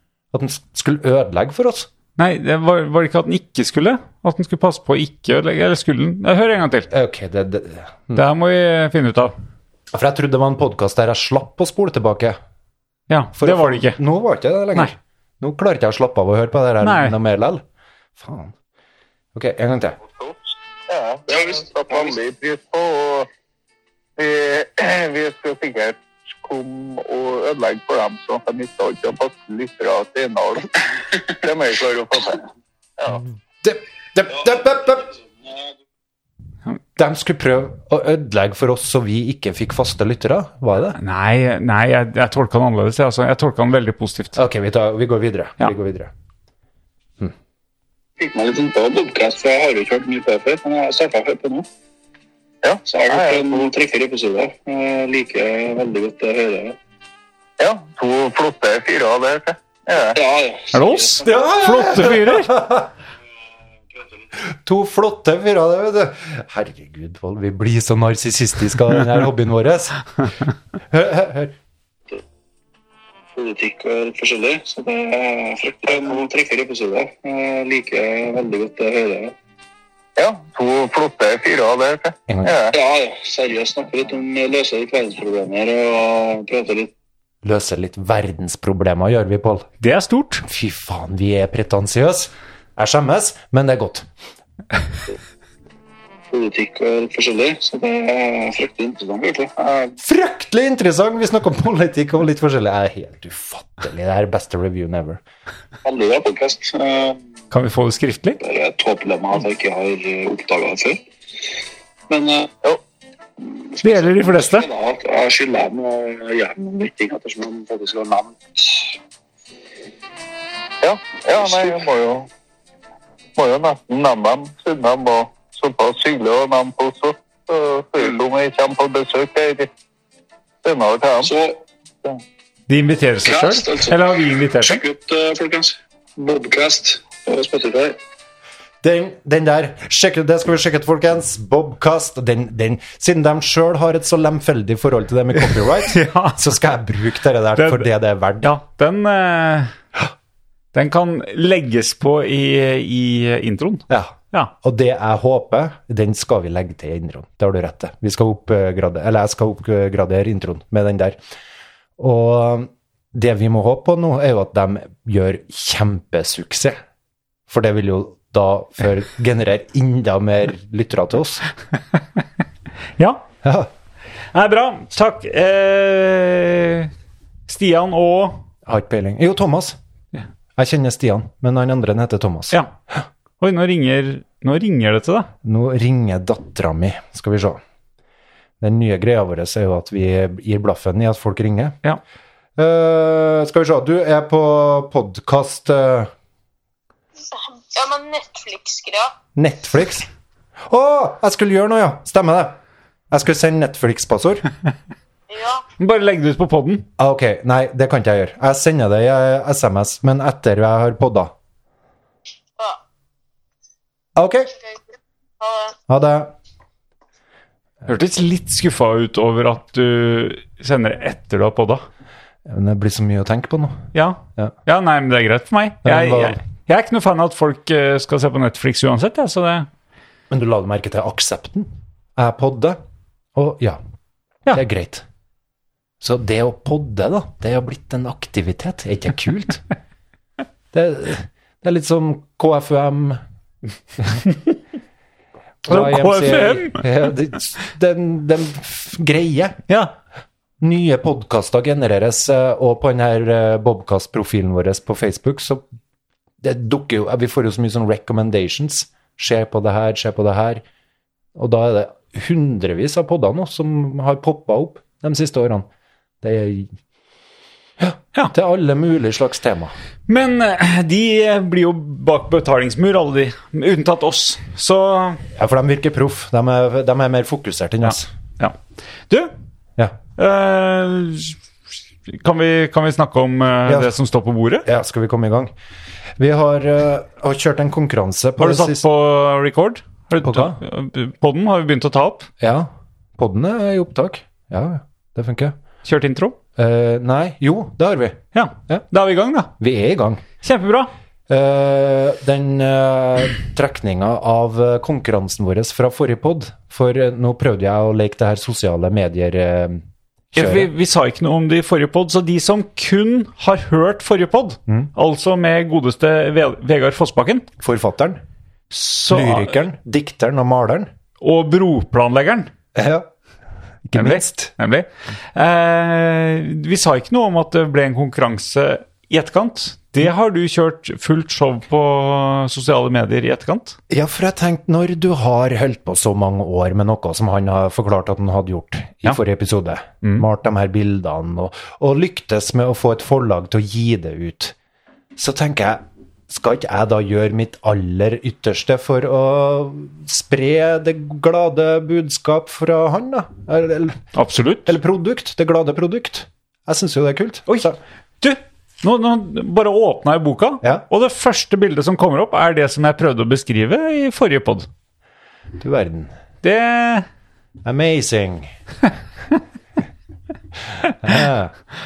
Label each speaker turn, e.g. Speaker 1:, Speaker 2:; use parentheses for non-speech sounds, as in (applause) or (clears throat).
Speaker 1: At han skulle ødelegge for oss?
Speaker 2: Nei, det var, var det ikke at den ikke skulle? At den skulle passe på å ikke ødelegge? Eller skulle den? Nei, Hør en gang til.
Speaker 1: Ok, det, det.
Speaker 3: Mm.
Speaker 2: Det her må vi finne ut av.
Speaker 1: For jeg trodde det var en podkast der jeg slapp å spole tilbake.
Speaker 2: Ja,
Speaker 1: For
Speaker 2: det
Speaker 1: å-
Speaker 2: var det ikke.
Speaker 1: Nå var ikke det lenger.
Speaker 2: Nei.
Speaker 1: Nå klarer ikke jeg å slappe av å høre på det her
Speaker 2: Nei.
Speaker 1: noe mer likevel. Faen. Ok, en gang til.
Speaker 4: Ja, det har vi satt veldig pris på. Og vi, (clears throat) vi skal sikkert komme og ødelegge for dem, sånn at de ikke har ikke fått lyttere til
Speaker 3: (laughs)
Speaker 4: innhold. Det må jeg klare å få til.
Speaker 1: Depp, depp, depp, depp, depp. De skulle prøve å ødelegge for oss så vi ikke fikk faste lyttere, var det det?
Speaker 2: Nei, nei jeg, jeg tolka den annerledes. jeg, Altså. Jeg tolka den veldig positivt.
Speaker 1: Ok, vi, tar, vi går videre.
Speaker 2: Ja.
Speaker 1: Vi går videre.
Speaker 3: Fikk meg litt inn sånn på podcast, for jeg har jo ikke hørt mye på det før, men jeg har startet å høre på nå.
Speaker 4: Ja,
Speaker 3: Så jeg har
Speaker 4: ja,
Speaker 3: hørt en tre-fire episoder. Jeg liker veldig godt å høre det.
Speaker 4: ja, to flotte fyrer der. se. Ja.
Speaker 3: Ja, ja.
Speaker 2: Er det oss? Flotte fyrer!
Speaker 1: To flotte fyrer, det, vet du. Herregud, Pål, vi blir så narsissistiske av denne hobbyen
Speaker 2: (laughs)
Speaker 1: vår. Hør, hør, hør.
Speaker 3: Politikk og litt forskjellig. Så det er fryktelig. Noen tre-fire episoder. Jeg liker veldig godt å høre det.
Speaker 4: Ja, to flotte fyrer der. vet du.
Speaker 1: En gang.
Speaker 4: Ja.
Speaker 3: Ja, ja, seriøst snakker litt om løse verdensproblemer og prater litt
Speaker 1: Løse litt verdensproblemer, gjør vi, Pål.
Speaker 2: Det er stort.
Speaker 1: Fy faen, vi er pretensiøse. Jeg skjemmes, men det er godt.
Speaker 3: politikk og litt forskjellig. Så det er fryktelig interessant, egentlig. Jeg
Speaker 1: Fryktelig interessant! Vi snakker om politikk og litt forskjellig. Det er helt ufattelig. Det er beste reviewen ever.
Speaker 3: er veldig glad i podkast. Det
Speaker 2: Kan vi få det skriftlig?
Speaker 3: er et tåpelemme at jeg ikke har oppdaga det før. Men eh, jo.
Speaker 2: Det gjelder de fleste.
Speaker 3: Da, at jeg skylder dem å gjøre noen ting ettersom de faktisk har nevnt
Speaker 4: Ja, ja nei, jeg må jo, må jo nesten nevne dem, siden de var såpass hyggelige å nevne på oss også. Så spør de om jeg kommer på besøk her i senere til dem.
Speaker 3: Så
Speaker 2: De inviterer seg
Speaker 3: Cast,
Speaker 2: sjøl.
Speaker 3: altså.
Speaker 2: Eller har vi invitert dem?
Speaker 3: sjekk ut, eh, folkens. Bobcast på Spotify.
Speaker 1: Den, den der. Sjekk, det skal vi sjekke ut, folkens. Bobkast. Den, den. Siden de sjøl har et så lemfeldig forhold til det med copyright,
Speaker 2: (laughs) Ja.
Speaker 1: så skal jeg bruke det der
Speaker 2: Det-
Speaker 1: for det det er verdt.
Speaker 2: Ja, den eh, Den kan legges på i, i introen.
Speaker 1: Ja.
Speaker 2: Ja.
Speaker 1: Og det jeg håper, den skal vi legge til i introen. Det har du rett til. Vi skal oppgradere, eller jeg skal oppgradere introen med den der. Og det vi må håpe på nå, er jo at de gjør kjempesuksess. For det vil jo da før generere enda mer lyttere til oss.
Speaker 2: ja.
Speaker 1: Ja.
Speaker 2: Nei, bra. Takk. Eh, Stian og
Speaker 1: Jeg har ikke peiling. Jo, Thomas. Jeg kjenner Stian, men han andre han heter Thomas.
Speaker 2: Ja. Oi, nå ringer, nå ringer det til deg.
Speaker 1: Nå ringer dattera mi, skal vi se. Den nye greia vår er jo at vi gir blaffen i at folk ringer.
Speaker 2: Ja.
Speaker 1: Eh, skal vi se, du er på eh, podkast
Speaker 5: Ja, men Netflix-greia.
Speaker 1: Netflix. Å, jeg skulle gjøre noe, ja! Stemmer det. Jeg skulle sende Netflix-passord.
Speaker 5: Ja.
Speaker 2: Bare legg det ut på poden.
Speaker 1: Ah, ok, nei, det kan ikke jeg gjøre. Jeg sender det i eh, SMS, men etter jeg har podda.
Speaker 5: ja.
Speaker 1: Ah, Ok,
Speaker 5: Ha det.
Speaker 1: ha det.
Speaker 2: Hørtes litt skuffa ut over at du sender etter du har podda.
Speaker 1: Men det blir så mye å tenke på nå.
Speaker 2: Ja.
Speaker 1: Ja.
Speaker 2: ja, nei, men det er greit for meg.
Speaker 1: Ja,
Speaker 2: Jeg,
Speaker 1: men hva-
Speaker 2: jeg, jeg er ikke noe fan av at folk eh, skal se på Netflix uansett, jeg, så det
Speaker 1: Men du la merke til aksepten? Jeg podder, og ja,
Speaker 2: Ja.
Speaker 1: det er greit. Så det å podde, da, det har blitt en aktivitet. Er ikke det kult? det, det er litt som KFUM.
Speaker 2: Ja,
Speaker 1: YMCA.
Speaker 2: KFUM?
Speaker 1: Ja, det- Den, den f- greie.
Speaker 2: Ja.
Speaker 1: Nye podkaster genereres, eh, og på denne Bobkast-profilen vår på Facebook, så det dukker jo Vi får jo så mye sånn recommendations. Se på det her, se på det her. Og da er det hundrevis av podder nå som har poppa opp de siste årene. Det er
Speaker 2: Ja.
Speaker 1: ja, til alle mulige slags tema.
Speaker 2: Men eh, de blir jo bak betalingsmur, alle de. Unntatt oss. Så
Speaker 1: Ja, for de virker proff. De er, de er mer fokusert enn oss.
Speaker 2: ja. Du,
Speaker 1: Ja.
Speaker 2: eh, kan, vi, kan vi snakke om eh,
Speaker 1: Ja.
Speaker 2: det som står på bordet?
Speaker 1: ja, skal vi komme i gang? Vi har, eh, har kjørt en konkurranse på
Speaker 2: Har du
Speaker 1: det
Speaker 2: satt
Speaker 1: siste-
Speaker 2: på record? Har du, eh,
Speaker 1: På hva?
Speaker 2: Podden har vi begynt å ta opp.
Speaker 1: Ja. Podden er i opptak. Ja, det funker.
Speaker 2: Kjørt intro.
Speaker 1: Eh, nei, jo, det har vi.
Speaker 2: Ja.
Speaker 1: Ja.
Speaker 2: Da er vi i gang, da.
Speaker 1: Vi er i gang.
Speaker 2: Kjempebra.
Speaker 1: Eh, den uh, trekninga av eh, konkurransen vår fra forrige pod For eh, nå prøvde jeg å leke det her sosiale eh,
Speaker 2: Ja, for vi,
Speaker 1: medier-kjøret.
Speaker 2: vi sa ikke noe om det i forrige pod, så de som kun har hørt forrige pod,
Speaker 1: Mm.
Speaker 2: altså med godeste Ve Vegard Fossbakken
Speaker 1: Forfatteren,
Speaker 2: så,
Speaker 1: lyrikeren, dikteren og maleren.
Speaker 2: og broplanleggeren,
Speaker 1: Ja. Ikke
Speaker 2: Nemlig.
Speaker 1: minst.
Speaker 2: nemlig eh, Vi sa ikke noe om at det ble en konkurranse i etterkant. Det har du kjørt fullt show på sosiale medier i etterkant.
Speaker 1: Ja, for jeg tenkte, når du har holdt på så mange år med noe som han har forklart at han hadde gjort i
Speaker 2: Ja.
Speaker 1: forrige episode, malt de her bildene og, og lyktes med å få et forlag til å gi det ut, så tenker jeg, skal ikke jeg da gjøre mitt aller ytterste for å spre det glade budskap fra han, da? Eller, eller-
Speaker 2: Absolutt.
Speaker 1: eller produkt? Det glade produkt? Jeg syns jo det er kult.
Speaker 2: Oi,
Speaker 1: Så-
Speaker 2: du! Nå, nå bare åpna jeg boka,
Speaker 1: Ja.
Speaker 2: og det første bildet som kommer opp, er det som jeg prøvde å beskrive i forrige pod.
Speaker 1: Du verden.
Speaker 2: Det
Speaker 1: (laughs) Amazing. ja. ja,